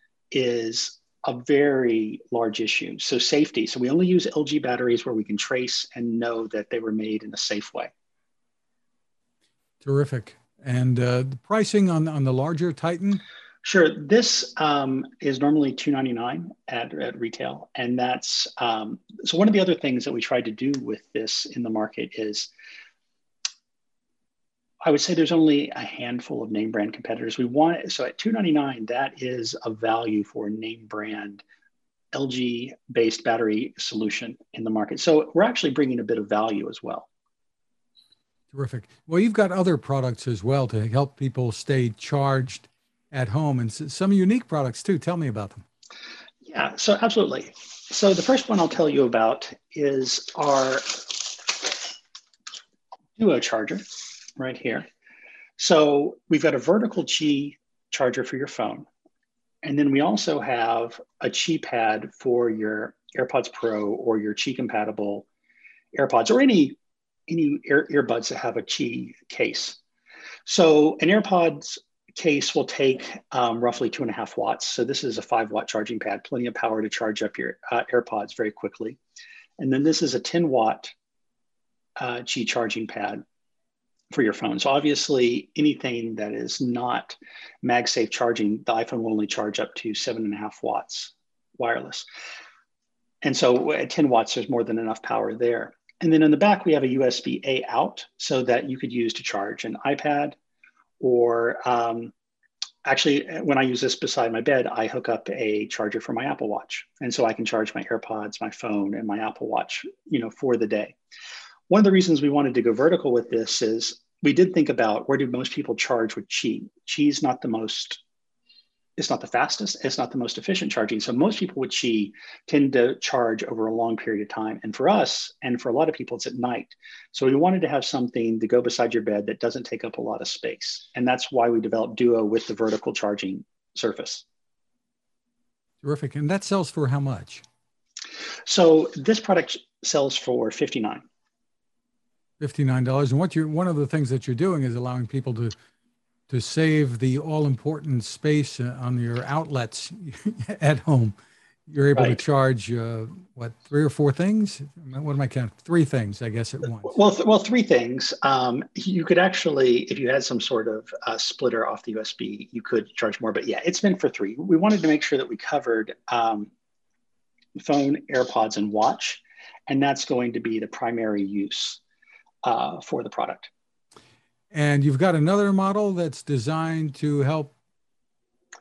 is a very large issue. So safety. So we only use LG batteries where we can trace and know that they were made in a safe way. Terrific. And uh, the pricing on, on the larger Titan? Sure. This um, is normally two ninety nine at, at retail. And that's um, so one of the other things that we tried to do with this in the market is I would say there's only a handful of name brand competitors. We want so at 299 that is a value for a name brand LG based battery solution in the market. So we're actually bringing a bit of value as well. Terrific. Well, you've got other products as well to help people stay charged at home and some unique products too. Tell me about them. Yeah, so absolutely. So the first one I'll tell you about is our Duo charger right here. So we've got a vertical Qi charger for your phone. And then we also have a Qi pad for your AirPods Pro or your Qi compatible AirPods or any any ear, earbuds that have a Qi case. So an AirPods case will take um, roughly two and a half watts. So this is a five watt charging pad, plenty of power to charge up your uh, AirPods very quickly. And then this is a 10 watt uh, Qi charging pad for your phone. So obviously anything that is not MagSafe charging, the iPhone will only charge up to seven and a half watts wireless. And so at 10 watts, there's more than enough power there. And then in the back, we have a USB A out so that you could use to charge an iPad or um, actually, when I use this beside my bed, I hook up a charger for my Apple Watch. And so I can charge my AirPods, my phone, and my Apple Watch, you know, for the day. One of the reasons we wanted to go vertical with this is we did think about where do most people charge with Qi? Qi is not the most it's not the fastest, it's not the most efficient charging. So most people with Qi tend to charge over a long period of time. And for us, and for a lot of people, it's at night. So we wanted to have something to go beside your bed that doesn't take up a lot of space. And that's why we developed Duo with the vertical charging surface. Terrific. And that sells for how much? So this product sells for 59 $59. And what you're one of the things that you're doing is allowing people to to save the all important space uh, on your outlets at home. You're able right. to charge uh, what three or four things? What am I counting? Three things, I guess, at once. Well, th- well, three things. Um, you could actually, if you had some sort of uh, splitter off the USB, you could charge more. But yeah, it's meant for three. We wanted to make sure that we covered um, phone, AirPods, and watch, and that's going to be the primary use uh, for the product. And you've got another model that's designed to help